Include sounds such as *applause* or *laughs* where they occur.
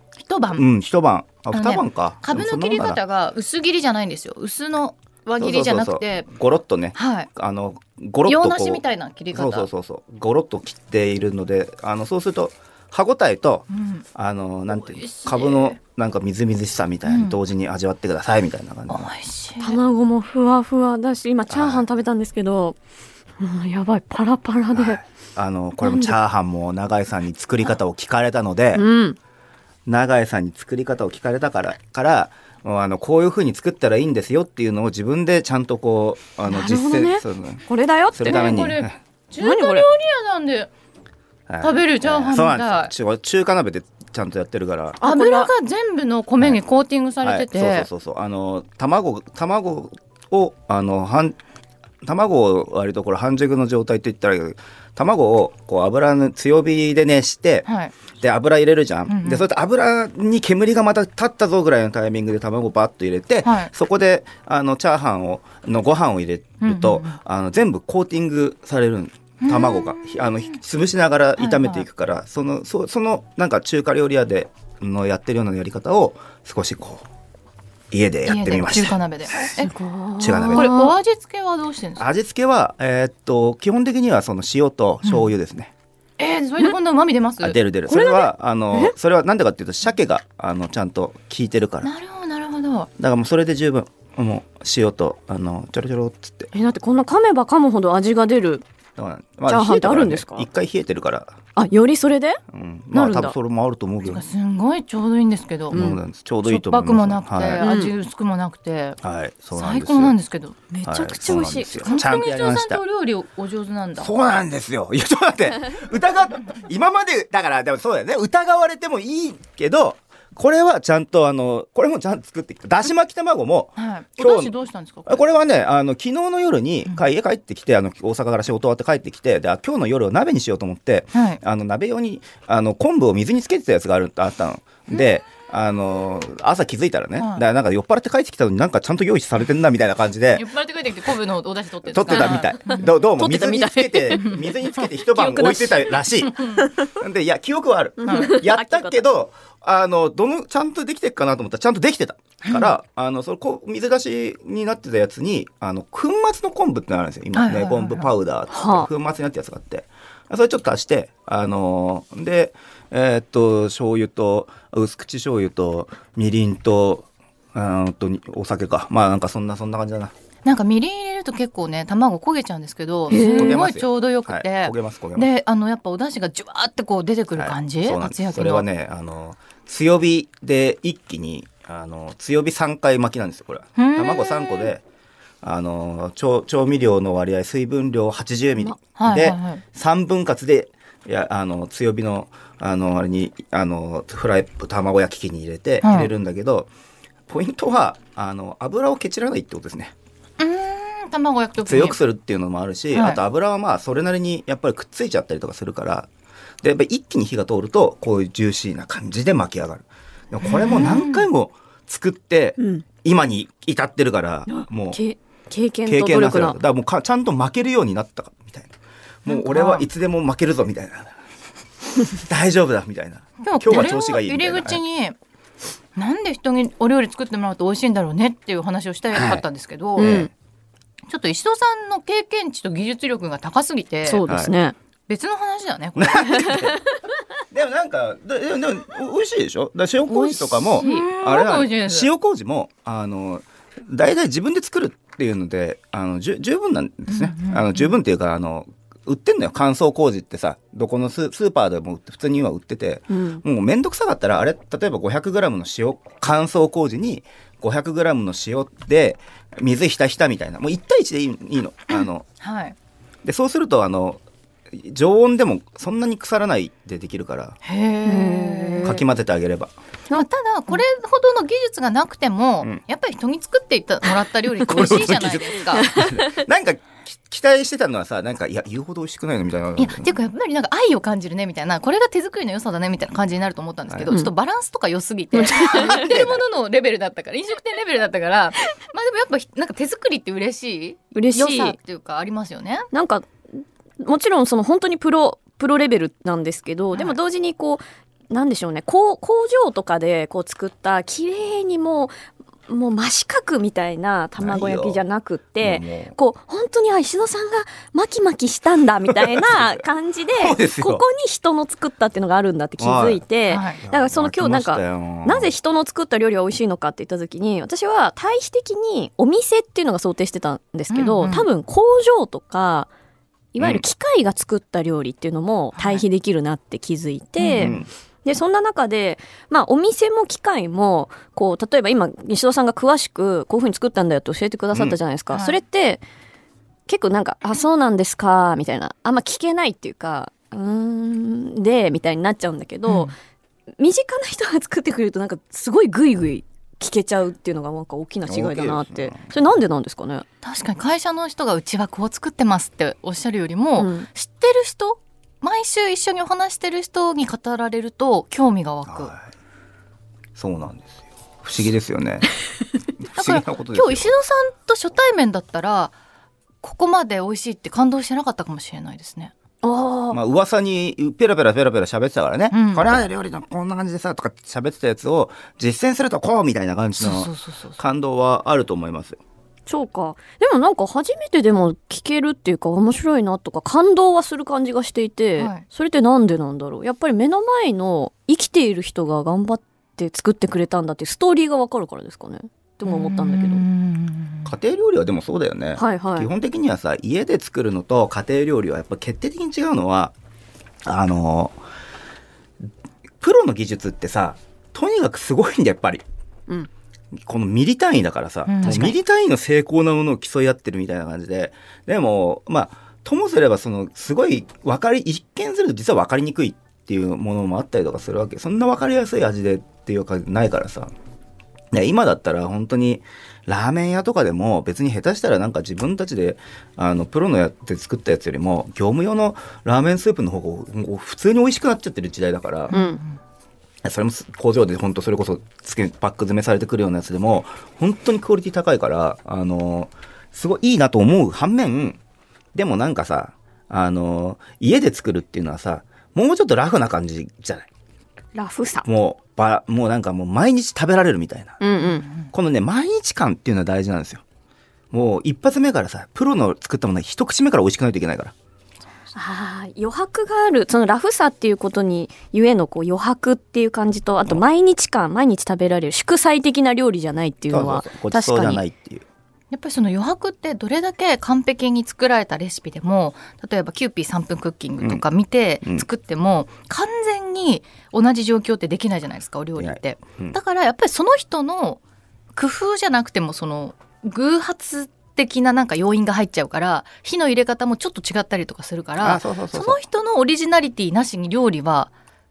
一晩、うん一晩ああの二ね晩か株の切り方が薄切りじゃないんですよ薄の輪切りじゃなくてゴロッとねはいあのゴロッ洋とこ梨みうたいな切り方そうそうそうそうゴロッと切っているのであのそうすると歯ごたえとうんあのなんてい美う味しい株のなんかみずみずしさみたいなうんの同時に味わってくださいみたいな感じ、美味しい卵もふわふわだし今チャーハン食べたんですけど、うん、やばいパラパラで、はいあのこれもチャーハンも永井さんに作り方を聞かれたのでうん永井さんに作り方を聞かれたからからもうあのこういう風に作ったらいいんですよっていうのを自分でちゃんとこうあのなるほ実どね践する,、これだよっすてるためにこれはい中華何料こ理れ屋なんではい食べるチャーハンみたいそうなんですよ中中華鍋でちゃんとやってるからあこれ油はが全部の米にコーティングされてて、はい、そうそうそうそうあの卵卵をあの半卵を割とこれ半熟の状態って言ったらいいけど卵をこう油の強火で熱して、はいで油入れるじゃん、うんうんでそれと油に煙がまた立ったぞぐらいのタイミングで卵をバッと入れて、はいそこであのチャーハンをのご飯を入れると、うんうんうんあの全部コーティングされるん卵がひあのひ潰しながら炒めていくから、そのそそのなんか中華料理屋でのやってるようなやり方を少しこう家でやってみまし家で中華た鍋 *laughs* でえ中華鍋これおお味付けはどうしてるんですか味付けは、えーっと基本的にはその塩と醤油ですね、えー、それでこんな旨味出ますあ出る出るそれはあのそれはなんでかっていうと鮭があのちゃんと効いてるからだかなるほどなるほどらもうそれで十分もう塩とあのちょろちょろっつってえだってこんな噛めば噛むほど味が出るだから、チャーハン冷えってたらねあるんですか一回冷えてるから、あよりそれでうん、まなあるんだ多分それもあると思うけど、すんごいちょうどいいんですけど、そうなんですちょうどしいょっいと思ぱいくもなまくて、すはい、い味薄くもなくて、はい、そうなん最です高なんですけどめちはいゃくちゃ美味しそうなんい、ですよ本ちゃ当んにと伊やり藤まさしんとたお料理お上手なんだそうなんですよ。いや、ちょっと待って。疑っ、今まで、だから、でもそうだよね。疑われてもいいけど、これはちゃんと、あの、これもちゃんと作ってきた。だし巻き卵も、はい、お今日出汁どうしたんですかあこれはね、あの、昨日の夜に、か家帰ってきて、あの、大阪から仕事終わって帰ってきて、で、あ今日の夜を鍋にしようと思って、はいあの、鍋用に、あの、昆布を水につけてたやつがある、あったの。で、あの、朝気づいたらね、はいだからなんか酔っ払って帰ってきたのになんかちゃんと用意されてんな、みたいな感じで酔、っ払って帰ってきて昆布のお出汁取って取ってたみたいい。どうどうも取っ水てたみにたいつけ *laughs* て、水につけて一晩記憶置ないしてたらしい。で、いや、記憶はある。やったけど、あの、どの、ちゃんとできてっかなと思ったら、ちゃんとできてた。から、あの、そのこう、水出しになってたやつに、あの、粉末の昆布ってのあるんですよ。今はいはいね、はいはい昆布パウダーっつはあって、粉末になったやつがあって。それちょっと足して、あのーで、えーっと、醤油と、薄口醤油と、みりんと、うーんと、にお酒か。まあ、なんかそんな、そんな感じだな。なんかみりん入れると結構ね卵焦げちゃうんですけどすへーんごいちょうどよくて、はい焦げます、焦げます。であのやっぱお出汁がジュワーってこう出てくる感じ、はいそうなん厚です焼きのそれはねあの強火で一気にあの強火3回巻きなんですよこれはうーん卵3個であの調調味料の割合水分量80ミリで、はいはいはい3分割でいやあの強火のあのあれにあのフライ卵焼き器に入れてうん入れるんだけど、ポイントはあの油をけちらないってことですねうん卵焼くときに強くするっていうのもあるし、はいあと油はまあそれなりにやっぱりくっついちゃったりとかするからでやっぱ一気に火が通るとこういうジューシーな感じで巻き上がるでもこれも何回も作ってうん今に至ってるからもうけ経験経と験努な力せるだなからもうかちゃんと負けるようになったかみたいなもう俺はいつでも負けるぞみたいな大丈夫だみたいな今今日は調子がいいみたいな入り口になんで人にお料理作ってもらうと美味しいんだろうねっていう話をしたかったんですけど、はいうんえちょっと石戸さんの経験値と技術力が高すぎてそうですね、別の話だ *laughs* ねこれえでもなんかでででも美味しいでしょだから塩麹とかも美味しいあなれんかは美味しいです塩麹もあの大体自分で作るっていうのであのじゅ十分なんですね、あの十分っていうかあの売ってんのよ乾燥麹ってさどこのススーパーでも売って普通には売ってて、うん、もうめんどくさかったら、あれ、例えば 500g の塩、乾燥麹に 500g の塩で、水ひたひたみたいな。もう1対1でいいいいの。あの、はいで、そうすると、あの、常温でもそんなに腐らないでできるから、へえへーかき混ぜてあげれば。まあ、ただこれほどの技術がなくても、うんやっぱり人に作っていたもらった料理って美味しいじゃないです *laughs* か。なんか、き期待してたのはさ、なんか、いや、言うほど美味しくないのみたいな。いやていうかやっぱりなんか愛を感じるねみたいなこれが手作りの良さだねみたいな感じになると思ったんですけど、はいちょっとバランスとか良すぎて、 *laughs* 売ってるもののレベルだったから飲食店レベルだったからまあでもやっぱひなんか手作りって嬉しい嬉しい良さっていうかありますよね。なんかもちろんその本当にプロプロレベルなんですけど、はいでも同時にこうなんでしょうねこう工場とかでこう作った綺麗にもうもう真四角みたいな卵焼きじゃなくて。もうもうこう本当にあ石戸さんが巻き巻きしたんだみたいな感じでそうですよここに人の作ったっていうのがあるんだって気づいて、はいいやだからその今日なんか待ってましたよなぜ人の作った料理が美味しいのかって言った時に私は対比的にお店っていうのが想定してたんですけど、うんうん多分工場とかいわゆる機械が作った料理っていうのも対比できるなって気づいて、うんでそんな中で、まあ、お店も機械もこう例えば今西戸さんが詳しくこういうふうに作ったんだよって教えてくださったじゃないですか、うんはいそれって結構なんか「あそうなんですか」みたいなあんま聞けないっていうか「うーんで」みたいになっちゃうんだけど、うん身近な人が作ってくれるとなんかすごいグイグイ聞けちゃうっていうのがなんか大きな違いだな大っきいでてすねそれなんでなんですかね、確かに会社の人がうちはこう作ってますっておっしゃるよりも、うん知ってる人毎週一緒にお話してる人に語られると興味が湧く。はいそうなんですよ。不思議ですよね。だか不思ら議なことですよ今日石戸さんと初対面だったらここまで美味しいって感動してなかったかもしれないですね。ああまあ噂にペラペラペラペラ喋ってたからね、うんこれは料理のこんな感じでさとかって喋ってたやつを実践するとこうみたいな感じそうのそうそうそう。感動はあると思いますよ。そうかでもなんか初めてでも聞けるっていうか面白いなとか感動はする感じがしていて、はいそれってなんでなんだろうやっぱり目の前の生きている人が頑張って作ってくれたんだっていうストーリーがわかるからですかねっても思ったんだけどど。家庭料理はでもそうだよね、はいはい基本的にはさ家で作るのと家庭料理はやっぱ決定的に違うのはあのプロの技術ってさとにかくすごいんだやっぱりうんこのミリ単位だからさ、うんもう確かにミリ単位の成功なものを競い合ってるみたいな感じででもまあともすればそのすごい分かり一見すると実は分かりにくいっていうものもあったりとかするわけそんな分かりやすい味でっていうかないからさね今だったら本当にラーメン屋とかでも別に下手したらなんか自分たちであのプロのやって作ったやつよりも業務用のラーメンスープの方がもう普通に美味しくなっちゃってる時代だから、うんそれもす工場で本当それこそ月にパック詰めされてくるようなやつでも本当にクオリティ高いからあのすごいいいなと思う反面でもなんかさあの家で作るっていうのはさもうちょっとラフな感じじゃないラフさもうばもうなんかもう毎日食べられるみたいなうんうんこのね毎日感っていうのは大事なんですよもう一発目からさプロの作ったものは一口目から美味しくないといけないからあー余白があるそのラフさっていうことにゆえのこう余白っていう感じとあと毎日感毎日食べられる祝祭的な料理じゃないっていうのはそうそうそうごち確そうじかゃないにっていうやっぱりその余白ってどれだけ完璧に作られたレシピでも例えばキューピー3分クッキングとか見てうん作っても、完全に同じ状況ってできないじゃないですかお料理って、うんだからやっぱりその人の工夫じゃなくてもその偶発的ななんか要因が入っちゃうから火の入れ方もちょっと違ったりとかするからあそうそうそうそそうの人のオリジナリティなしに料理は